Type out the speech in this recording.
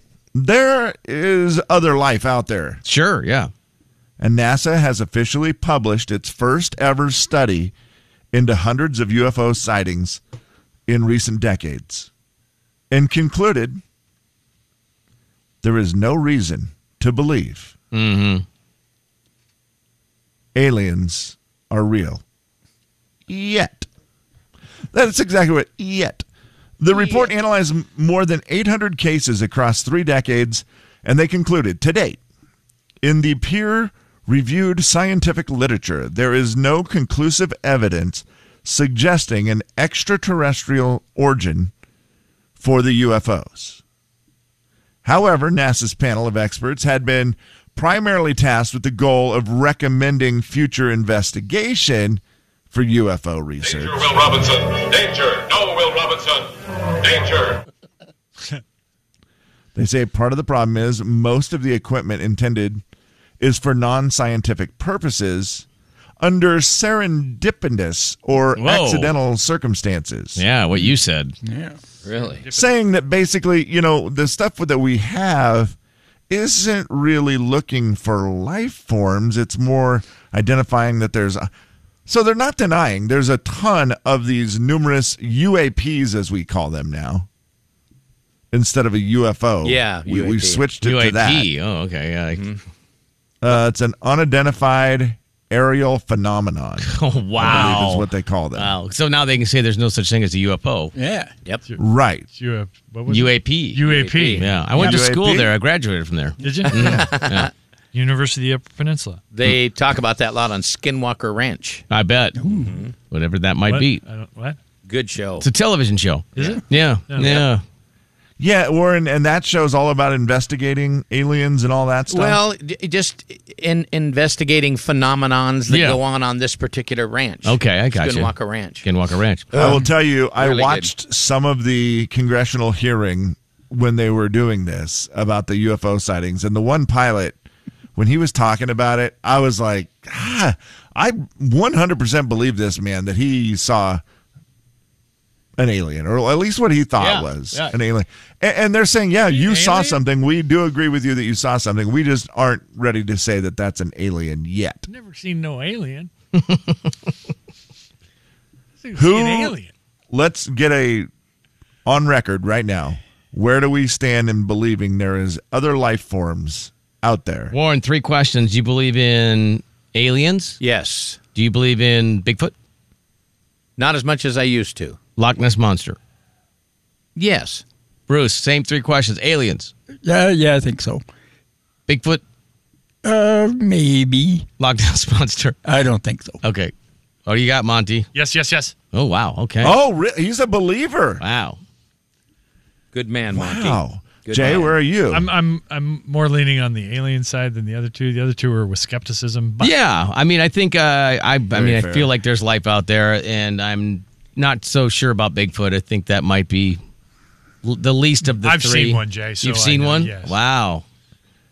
there is other life out there." Sure. Yeah. and NASA has officially published its first ever study into hundreds of UFO sightings in recent decades and concluded there is no reason to believe aliens are real yet. That's exactly what yet. The report analyzed m- more than 800 cases across three decades, and they concluded to date, in the peer reviewed scientific literature, there is no conclusive evidence suggesting an extraterrestrial origin for the UFOs. However, NASA's panel of experts had been primarily tasked with the goal of recommending future investigation for UFO research. Will Robinson, danger! No, Will Robinson, danger! They say part of the problem is most of the equipment intended is for non scientific purposes under serendipitous or Whoa. accidental circumstances. Yeah, what you said. Yeah. Really? Saying that basically, you know, the stuff that we have isn't really looking for life forms, it's more identifying that there's a. So they're not denying there's a ton of these numerous UAPs, as we call them now, instead of a UFO. Yeah, we, UAP. we've switched it to that. UAP. Oh, okay. Yeah. Uh, it's an unidentified aerial phenomenon. Oh, I believe wow. is what they call them. Wow. uh, So now they can say there's no such thing as a UFO. Yeah. Yep. Right. You, uh, what was it? UAP. UAP. Yeah. I went to Yeah. school UAP? there. I graduated from there. Mm-hmm. Did you? Yeah. University of Upper Peninsula. They talk about that lot on Skinwalker Ranch. I bet. Whatever that might What? be. I don't, what? Good show. It's a television show. Is it? Yeah. Yeah. Yeah. Yeah, Warren, and that show's all about investigating aliens and all that stuff. Well, d- just in investigating phenomenons that Yeah. go on on this particular ranch. Okay, I got you. Skinwalker Ranch. Skinwalker Ranch. I will tell you, I really good. watched some of the congressional hearing when they were doing this about the UFO sightings, and the one pilot, when he was talking about it, I was like, ah, I 100% believe this man that he saw an alien, or at least what he thought Yeah, was yeah. an alien. And, and they're saying, yeah, you saw something. We do agree with you that you saw something. We just aren't ready to say that that's an alien yet. Never seen no alien. Who- An alien. let's get a on record right now. Where do we stand in believing there is other life forms out there? Warren, three questions. Do you believe in aliens? Yes. Do you believe in Bigfoot? Not as much as I used to. Loch Ness Monster? Yes. Bruce, same three questions. Aliens, Yeah, Uh, yeah, I think so. Bigfoot, Uh, maybe. Loch Ness Monster. I don't think so. Okay. Oh, you got Monty. Yes, yes, yes. Oh, wow. Okay. Oh, re- he's a believer. Wow. Good man, Monty. Wow. Good Jay, man. where are you? I'm I'm I'm more leaning on the alien side than the other two. The other two are with skepticism. But Yeah, I mean, I think uh, I. I mean, I fair. feel like there's life out there, and I'm not so sure about Bigfoot. I think that might be l- the least of the I've three. seen one, Jay, so You've I seen know, one? yes. Wow.